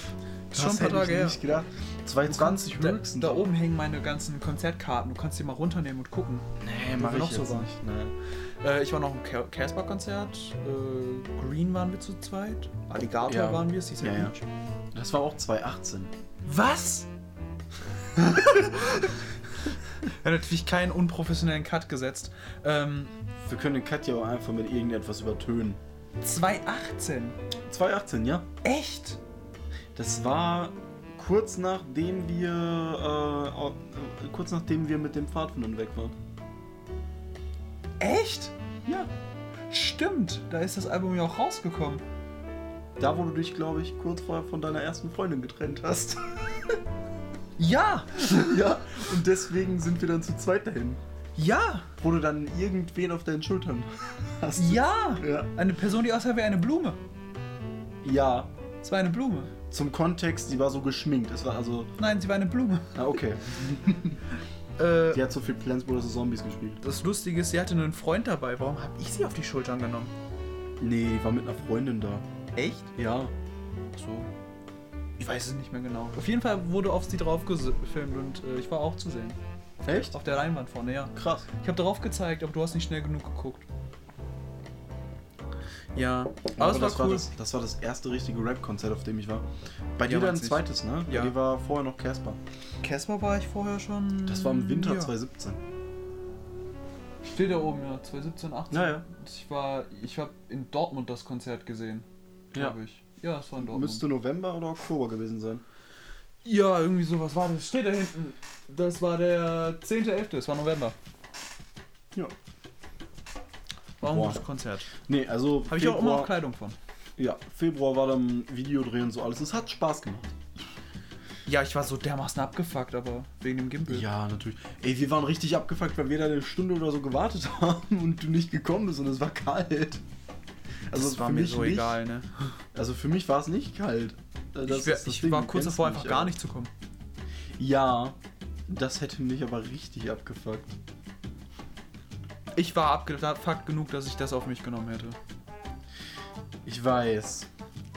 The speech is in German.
Schon ein paar hätte ich Tage her. nicht gedacht. 2020 da, höchstens. da oben hängen meine ganzen Konzertkarten. Du kannst die mal runternehmen und gucken. Nee, Wo mach wir ich noch noch so jetzt waren. nicht. Nein. Äh, ich war noch im Ca- Casper-Konzert. Äh, Green waren wir zu zweit. Alligator Ja. waren wir. Cecil Ja, ja. Beach. Das war auch 2018. Was? Er hat natürlich keinen unprofessionellen Cut gesetzt. Ähm, Wir können den Cut ja auch einfach mit irgendetwas übertönen. 2018. 2018, ja. Echt? Das war kurz nachdem wir äh, au- äh, kurz nachdem wir mit dem Pfadfindern weg waren. Echt? Ja. Stimmt, da ist das Album ja auch rausgekommen. Da, wo du dich, glaube ich, kurz vorher von deiner ersten Freundin getrennt hast. Ja! ja, und deswegen sind wir dann zu zweit dahin. Ja! Wo du dann irgendwen auf deinen Schultern hast. Ja! Ja. Eine Person, die aussah wie eine Blume. Ja. Es war eine Blume. Zum Kontext, sie war so geschminkt. Es war also. Nein, sie war eine Blume. Ah, okay. Äh, Die hat so viel Plants vs. Zombies gespielt. Das Lustige ist, sie hatte einen Freund dabei. Warum habe ich sie auf die Schultern genommen? Nee, war mit einer Freundin da. Echt? Ja. So. Ich weiß es nicht mehr genau. Auf jeden Fall wurde auf sie drauf ges- gefilmt und äh, ich war auch zu sehen. Echt? Auf der Leinwand vorne, ja. Krass. Ich habe darauf gezeigt, aber du hast nicht schnell genug geguckt. Ja, aber, es das, war cool. das, das war das erste richtige Rap-Konzert, auf dem ich war. Bei dir Ja, dann ein weiß ich. zweites, ne? Ja. Bei dir war vorher noch Casper. Casper war ich vorher schon. Das war im Winter ja. 2017. Steht da oben, ja. 2017, 18. Naja. Ich war, ich habe in Dortmund das Konzert gesehen. Ja. glaub Ich. Ja, es war in Dortmund. Müsste November oder Oktober gewesen sein. Ja, irgendwie sowas war das. Steht da hinten. Das war der 10.11., es war November. Ja. War ein Boah. gutes Konzert. Nee, also. Habe ich auch immer noch Kleidung von. Ja, Februar war dann Videodreh und so alles. Es hat Spaß gemacht. Ja, ich war so dermaßen abgefuckt, aber wegen dem Gimbal. Ja, natürlich. Ey, wir waren richtig abgefuckt, weil wir da eine Stunde oder so gewartet haben und du nicht gekommen bist und es war kalt. Also das war für mir mich so nicht, egal, ne? Also für mich war es nicht kalt. Äh, das ich wär, ist das ich Ding, war du kurz kennst davor, mich, einfach gar aber- nicht zu kommen. Ja, das hätte mich aber richtig abgefuckt. Ich war abgefuckt genug, dass ich das auf mich genommen hätte. Ich weiß.